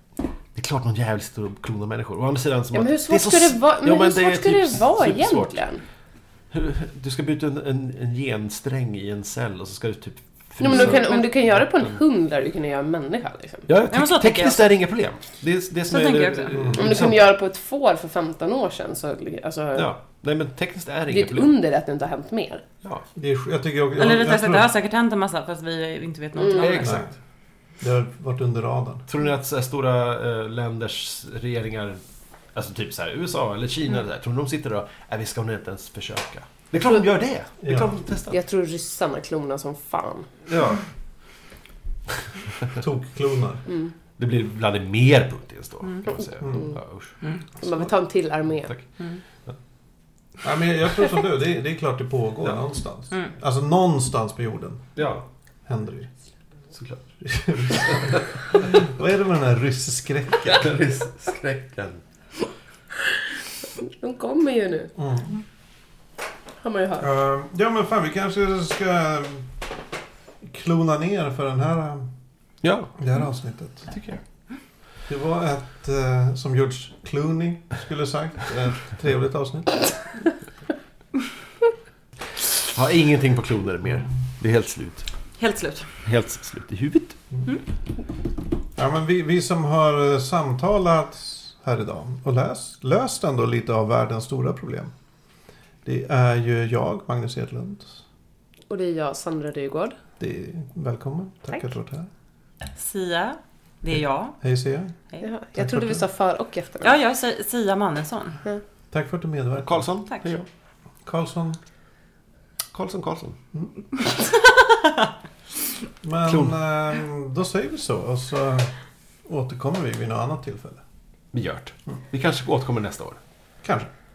det är klart någon jävel sitter och klonar människor. Å andra sidan, som Ja, men att, hur är svårt så skulle s- det vara, Ja, men hur det är svårt skulle typ det vara supersvårt. egentligen? Hur- Du ska byta en, en, en gensträng i en cell och så ska du typ Nej, men du kan, om upp du kan göra det på en den. hund där du kunna göra en människa. Liksom. Ja, men så te- tänker tekniskt jag. är det inga problem. Det, är- det som Så är tänker det, jag också. eh, Om du kunde göra det på ett får för 15 år sedan så... Alltså, Ja, nej men tekniskt är det Det är inga ett problem. under att det inte har hänt mer. Ja, Det är, jag tycker jag, jag, Eller jag, rättare sagt, tror- det har säkert hänt en massa fast vi inte vet någonting om det. exakt. det har varit under radarn. Tror ni att så här stora eh, länders regeringar, alltså typ så här USA eller Kina, eller så här, tror ni de sitter och Nej, vi ska nog inte ens försöka? Mm. Det är klart de gör det! Det är Ja. klart de testar. Jag tror ryssarna klonar som fan. Ja. Tokklonar. Mm. Det blir Vladimir Putins då, Mm. kan man säga. Mm. Ja, usch. De behöver ta en till armé. Tack. Mm. Nej, men jag tror som du, det är, det är klart det pågår någonstans. Mm. Alltså någonstans på jorden Ja, händer det ju. såklart. Vad är det med den här rysskräcken? Skräcken. De kommer ju nu, Mm. har man ju hört. Eh, ja, men fan, vi kanske ska klona ner för den här... eh, Ja, Det här avsnittet. tycker jag. Det var ett, eh, som George Clooney skulle sagt, ett trevligt avsnitt. Har ingenting på kloner mer. Det är helt slut. Helt slut. Helt slut i huvudet. Ja, men vi, vi som har eh, samtalat här idag och läst, löst ändå lite av världens stora problem. Det är ju jag, Magnus Edlund. Och det är jag, Sandra Dyrgård. Det är, välkommen. Tack, Tack. att du har varit här. Sia, det är jag. Hej Sia. Hej. Ja, jag trodde vi sa för och Ja, efternamn. jag är Si- Sia Mannesson. Tack för att du medverkade. Karlsson. Tack. det är jag. Karlsson. Karlsson, Karlsson. Men Klon. eh, då säger vi så och så återkommer vi vid något annat tillfälle. Vi gör det. Vi kanske återkommer nästa år. Kanske.